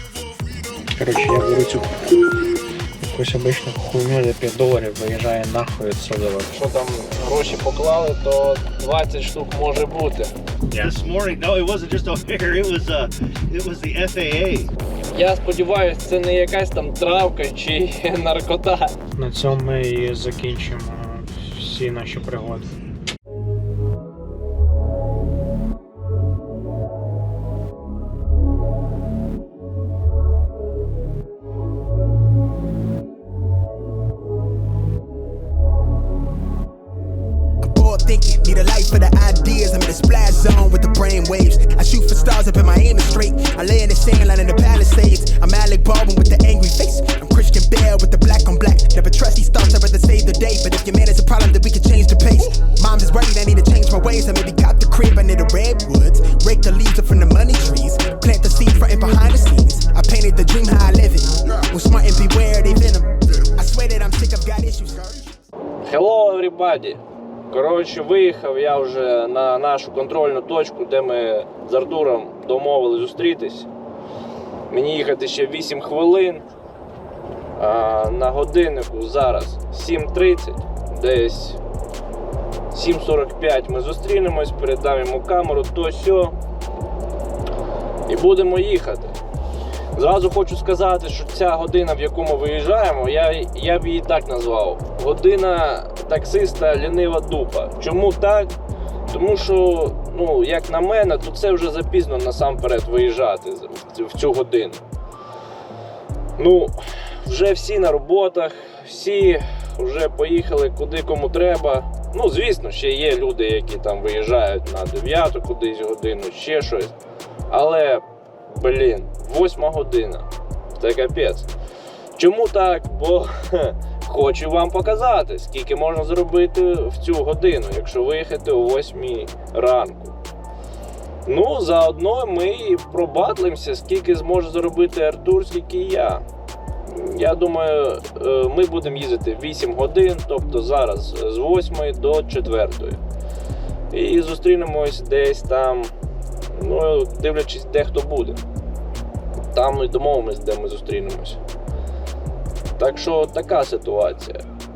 Коротше, я беру цю якусь обичну хуйню за 5 доларів, виїжджає нахуй відсюди. Якщо там гроші поклали, то 20 штук може бути. Yeah, this morning, no, it wasn't just O'Hare, it was, uh, it was the FAA. Я сподіваюся, це не якась там травка чи наркота. На цьому ми і закінчимо всі наші пригоди. Thinking, need a light for the ideas. I'm in a splash zone with the brain waves. Shoot for stars up in my aim is straight. I lay in the sand line in the Palisades. I'm Alec Baldwin with the angry face. I'm Christian Bale with the black on black. Never trust these thoughts, I'd rather save the day. But if your man is a problem, then we can change the pace. Mom's is worried, I need to change my ways. I maybe got the crib under the redwoods. Rake the leaves up from the money trees. Plant the seed front and behind the scenes. I painted the dream how I live it. Was smart and beware they venom. I swear that I'm sick of got issues. Hello, everybody! Коротше, виїхав я вже на нашу контрольну точку, де ми з Артуром домовились зустрітись. Мені їхати ще 8 хвилин. А, на годиннику зараз 7.30, десь 7.45 ми зустрінемось, передам йому камеру, то сьо. І будемо їхати. Зразу хочу сказати, що ця година, в яку ми виїжджаємо, я, я б її так назвав. Година таксиста лінива дупа. Чому так? Тому що, ну, як на мене, то це вже запізно насамперед виїжджати в цю- годину. Ну, вже всі на роботах, всі вже поїхали куди кому треба. Ну, звісно, ще є люди, які там виїжджають на 9 кудись годину, ще щось. Але, блін, 8 година. Це капець. Чому так? Бо хочу вам показати, скільки можна зробити в цю годину, якщо виїхати о 8 ранку. Ну, заодно ми пробатлимося, скільки зможе заробити Артур, скільки я. Я думаю, е, ми будемо їздити 8 годин, тобто зараз з 8 до 4. І зустрінемось десь там, ну, дивлячись, де хто буде. Там і домовимось, де ми зустрінемось. Так що така ситуація.